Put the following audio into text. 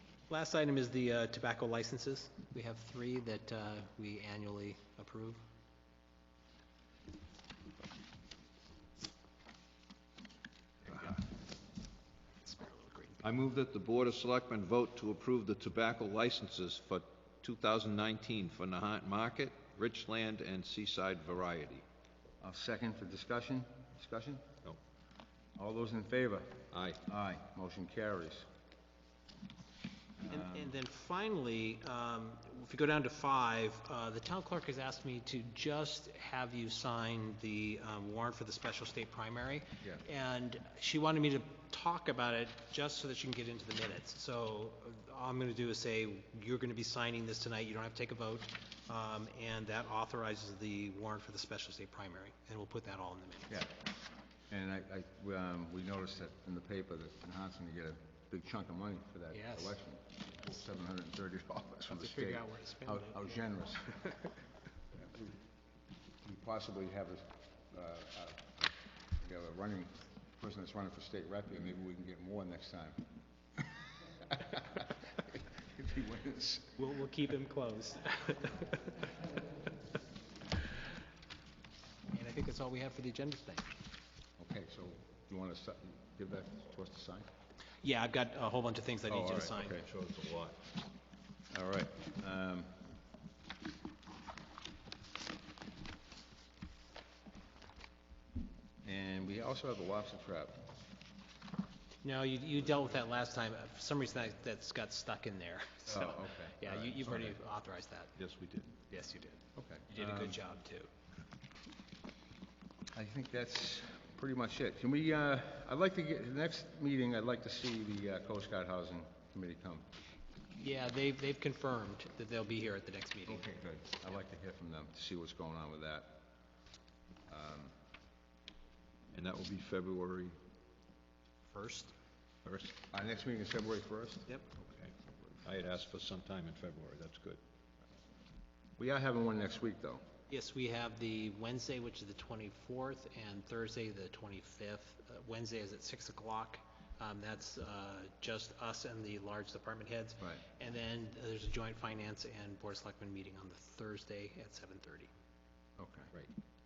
Last item is the uh, tobacco licenses. We have three that uh, we annually approve. I move that the Board of Selectmen vote to approve the tobacco licenses for 2019 for Nahant Market, Richland, and Seaside Variety. I'll second for discussion. Discussion? No. All those in favor? Oh, Aye. Aye. Motion carries. And- And then finally, um, if you go down to five, uh, the town clerk has asked me to just have you sign the um, warrant for the special state primary. Yeah. And she wanted me to talk about it just so that she can get into the minutes. So uh, all I'm going to do is say, you're going to be signing this tonight, you don't have to take a vote. Um, And that authorizes the warrant for the special state primary, and we'll put that all in the minutes. Yeah. And I, I- we, um, we noticed that in the paper that Nahan's gonna get a big chunk of money for that Yes. election. Seven hundred and thirty dollars from Have the to state. figure out where to spend How- it. How generous. We possibly have a, uh, uh, we have a running, person that's running for state rep here, maybe we can get more next time. If he wins. We'll, we'll keep him closed. And I think that's all we have for the agenda tonight. Okay, so you wanna si- give that to us to sign? Yeah, I've got a whole bunch of things I Oh, all need you to right, sign. okay. Sure, it's a lot. All right. um, And we also have the lobster trap. No, you, you dealt with that last time. Uh, For some reason, that, that's got stuck in there, so. okay, Oh, all Yeah, you, right, you've already okay. authorized that. Yes, we did. Yes, you did. Okay. You did a um, good job, too. I think that's pretty much it. Can we, uh, I'd like to get, the next meeting, I'd like to see the uh, Coast Guard Housing Committee come. Yeah, they've, they've confirmed that they'll be here at the next meeting. good. I'd like to hear from them, to see what's going on with that. Um, And that will be February First? 1st? Our next meeting is February 1st. Yep. Okay. I had asked for some time in February, that's good. We are having one next week, though. Yes, we have the Wednesday, which is the 24th, and Thursday, the 25th. Uh, Wednesday is at 6 o'clock. Um, That's uh, just us and the large department heads. Right. And then there's a joint finance and board of selectmen meeting on the Thursday at 7:30. Okay. Right.